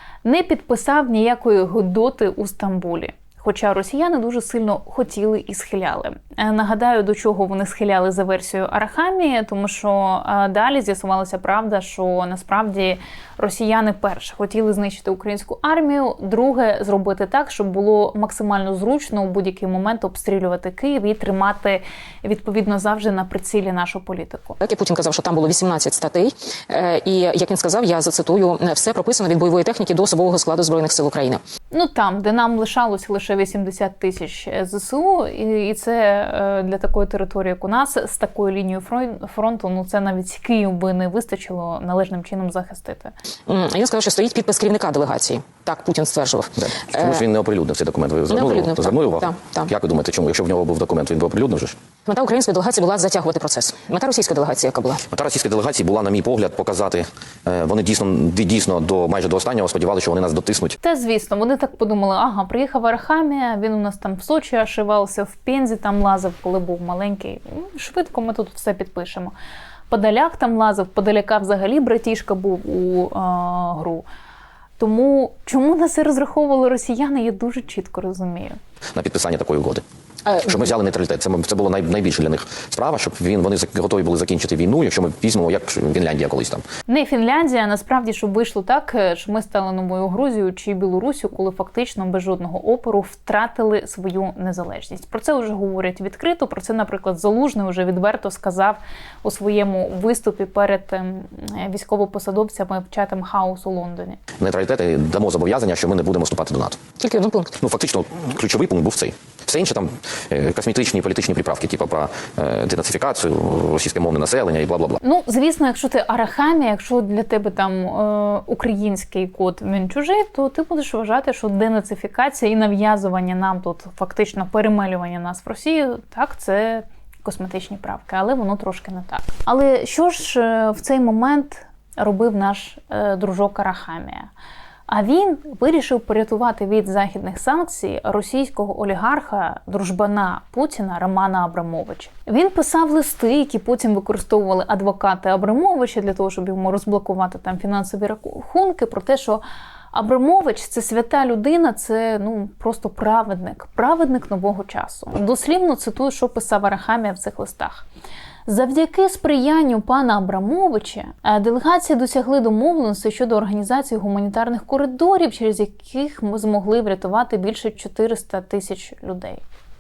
не підписав ніякої годоти у Стамбулі. Хоча росіяни дуже сильно хотіли і схиляли. Е, Нагадаю, до чого вони схиляли за версією Арахамії, тому що е, далі з'ясувалася правда, що насправді росіяни перше хотіли знищити українську армію, друге зробити так, щоб було максимально зручно у будь-який момент обстрілювати Київ і тримати відповідно завжди на прицілі нашу політику. Так і Путін казав, що там було 18 статей. Е, І як він сказав, я зацитую, е, все прописано від бойової техніки до особового складу збройних сил України. Ну там, де нам лишалось лише 80 тисяч ЗСУ, і, це е, для такої території, як у нас, з такою лінією фрон- фронту, ну це навіть Київ би не вистачило належним чином захистити. Він сказав, що стоїть підпис керівника делегації. Так, Путін стверджував. Чому ж він не оприлюднив цей документ? Ви звернули, звернули увагу? Так, так. Як ви думаєте, чому? Якщо в нього був документ, він би оприлюднив же ж? Мета української делегації була затягувати процес. Мета російської делегації, яка була. Мета російської делегації була, на мій погляд, показати. е, Вони дійсно дійсно до майже до останнього сподівалися, що вони нас дотиснуть. Та звісно, вони так подумали: ага, приїхав Арахамія, він у нас там в Сочі ошивався, в Пензі там лазив, коли був маленький. Швидко ми тут все підпишемо. Подоляк там лазив, Подоляка взагалі братішка був у е, гру. Тому чому на це розраховували росіяни, я дуже чітко розумію. На підписання такої угоди. Щоб ми взяли нейтралітет. Це, це було най, найбільше для них справа, щоб він, вони зак- готові були закінчити війну, якщо ми візьмемо, як Фінляндія колись там. Не Фінляндія, а насправді, щоб вийшло так, е, що ми стали новою Грузією чи Білорусю, коли фактично без жодного опору втратили свою незалежність. Про це вже говорять відкрито. Про це, наприклад, Залужний вже відверто сказав у своєму виступі перед ем, військовопосадовцями в чатам хаус у Лондоні. Нейтралітет дамо зобов'язання, що ми не будемо вступати до НАТО. Тільки один пункт. Ну, фактично, ключовий пункт був цей. Все інше там е, косметичні політичні приправки, типу про е, денацифікацію, російське мовне населення і бла бла бла. Ну, звісно, якщо ти арахамія, якщо для тебе там е, український код він чужий, то ти будеш вважати, що денацифікація і нав'язування нам тут фактично перемелювання нас в Росію, так це косметичні правки, але воно трошки не так. Але що ж в цей момент робив наш дружок Арахамія? А він вирішив порятувати від західних санкцій російського олігарха, дружбана Путіна Романа Абрамовича. Він писав листи, які потім використовували адвокати Абрамовича для того, щоб йому розблокувати там фінансові рахунки, про те, що Абрамович це свята людина, це ну просто праведник, праведник нового часу. Дослівно цитую, що писав Арахамія в цих листах. Завдяки сприянню пана Абрамовича е, делегації досягли домовленості щодо організації гуманітарних коридорів, через яких ми змогли врятувати більше 400 тисяч людей.